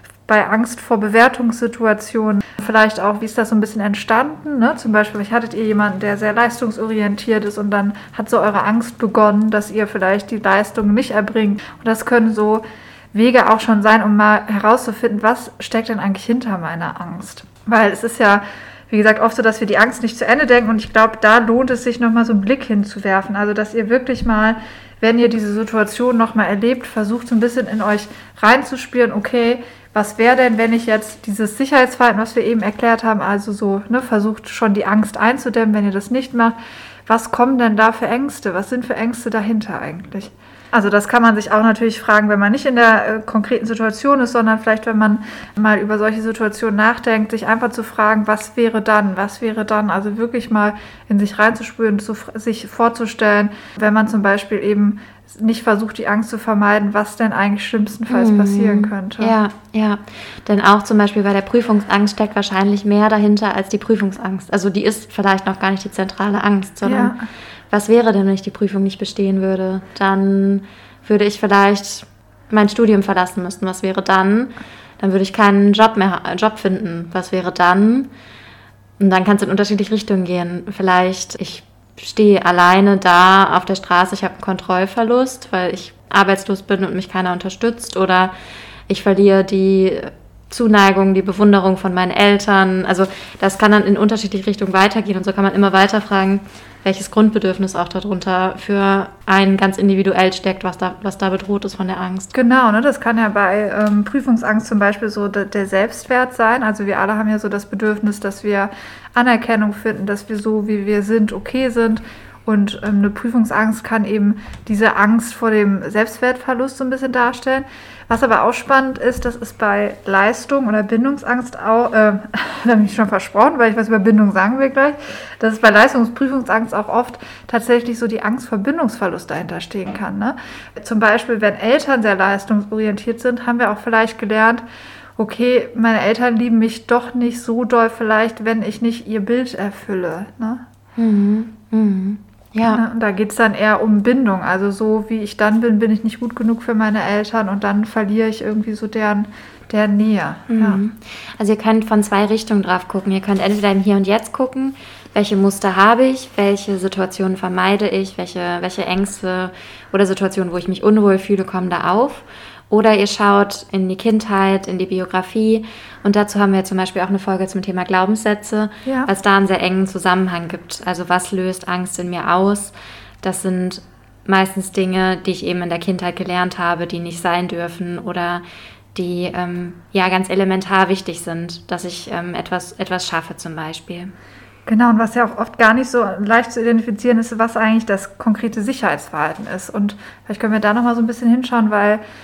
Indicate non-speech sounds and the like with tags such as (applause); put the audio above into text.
bei Angst vor Bewertungssituationen. Vielleicht auch, wie ist das so ein bisschen entstanden? Ne? Zum Beispiel, vielleicht hattet ihr jemanden, der sehr leistungsorientiert ist und dann hat so eure Angst begonnen, dass ihr vielleicht die Leistung nicht erbringt. Und das können so Wege auch schon sein, um mal herauszufinden, was steckt denn eigentlich hinter meiner Angst. Weil es ist ja, wie gesagt, oft so, dass wir die Angst nicht zu Ende denken und ich glaube, da lohnt es sich nochmal so einen Blick hinzuwerfen. Also, dass ihr wirklich mal, wenn ihr diese Situation nochmal erlebt, versucht so ein bisschen in euch reinzuspielen, okay, was wäre denn, wenn ich jetzt dieses Sicherheitsverhalten, was wir eben erklärt haben, also so ne, versucht schon die Angst einzudämmen, wenn ihr das nicht macht, was kommen denn da für Ängste? Was sind für Ängste dahinter eigentlich? Also das kann man sich auch natürlich fragen, wenn man nicht in der äh, konkreten Situation ist, sondern vielleicht, wenn man mal über solche Situationen nachdenkt, sich einfach zu fragen, was wäre dann, was wäre dann, also wirklich mal in sich reinzuspüren, zu, sich vorzustellen, wenn man zum Beispiel eben nicht versucht, die Angst zu vermeiden, was denn eigentlich schlimmstenfalls mhm. passieren könnte. Ja, ja. Denn auch zum Beispiel bei der Prüfungsangst steckt wahrscheinlich mehr dahinter als die Prüfungsangst. Also die ist vielleicht noch gar nicht die zentrale Angst, sondern ja was wäre denn, wenn ich die Prüfung nicht bestehen würde? Dann würde ich vielleicht mein Studium verlassen müssen. Was wäre dann? Dann würde ich keinen Job mehr Job finden. Was wäre dann? Und dann kann es in unterschiedliche Richtungen gehen. Vielleicht ich stehe alleine da auf der Straße, ich habe einen Kontrollverlust, weil ich arbeitslos bin und mich keiner unterstützt oder ich verliere die Zuneigung, die Bewunderung von meinen Eltern. Also das kann dann in unterschiedliche Richtungen weitergehen und so kann man immer weiter fragen, welches Grundbedürfnis auch darunter für einen ganz individuell steckt, was da, was da bedroht ist von der Angst. Genau, ne, das kann ja bei ähm, Prüfungsangst zum Beispiel so de, der Selbstwert sein. Also wir alle haben ja so das Bedürfnis, dass wir Anerkennung finden, dass wir so, wie wir sind, okay sind. Und ähm, eine Prüfungsangst kann eben diese Angst vor dem Selbstwertverlust so ein bisschen darstellen. Was aber auch spannend ist, das ist bei Leistung oder Bindungsangst auch, äh, (laughs) da habe ich schon versprochen, weil ich was über Bindung sagen will gleich, dass es bei Leistungsprüfungsangst auch oft tatsächlich so die Angst vor Bindungsverlust dahinter stehen kann. Ne? Zum Beispiel, wenn Eltern sehr leistungsorientiert sind, haben wir auch vielleicht gelernt, okay, meine Eltern lieben mich doch nicht so doll vielleicht, wenn ich nicht ihr Bild erfülle. Ne? Mhm. Mhm. Ja. Ne, da geht es dann eher um Bindung. Also so wie ich dann bin, bin ich nicht gut genug für meine Eltern und dann verliere ich irgendwie so deren, deren Nähe. Mhm. Ja. Also ihr könnt von zwei Richtungen drauf gucken. Ihr könnt entweder im Hier und Jetzt gucken, welche Muster habe ich, welche Situationen vermeide ich, welche, welche Ängste oder Situationen, wo ich mich unwohl fühle, kommen da auf. Oder ihr schaut in die Kindheit, in die Biografie. Und dazu haben wir zum Beispiel auch eine Folge zum Thema Glaubenssätze, ja. weil es da einen sehr engen Zusammenhang gibt. Also was löst Angst in mir aus? Das sind meistens Dinge, die ich eben in der Kindheit gelernt habe, die nicht sein dürfen oder die ähm, ja ganz elementar wichtig sind, dass ich ähm, etwas, etwas schaffe zum Beispiel. Genau, und was ja auch oft gar nicht so leicht zu identifizieren ist, was eigentlich das konkrete Sicherheitsverhalten ist. Und vielleicht können wir da nochmal so ein bisschen hinschauen, weil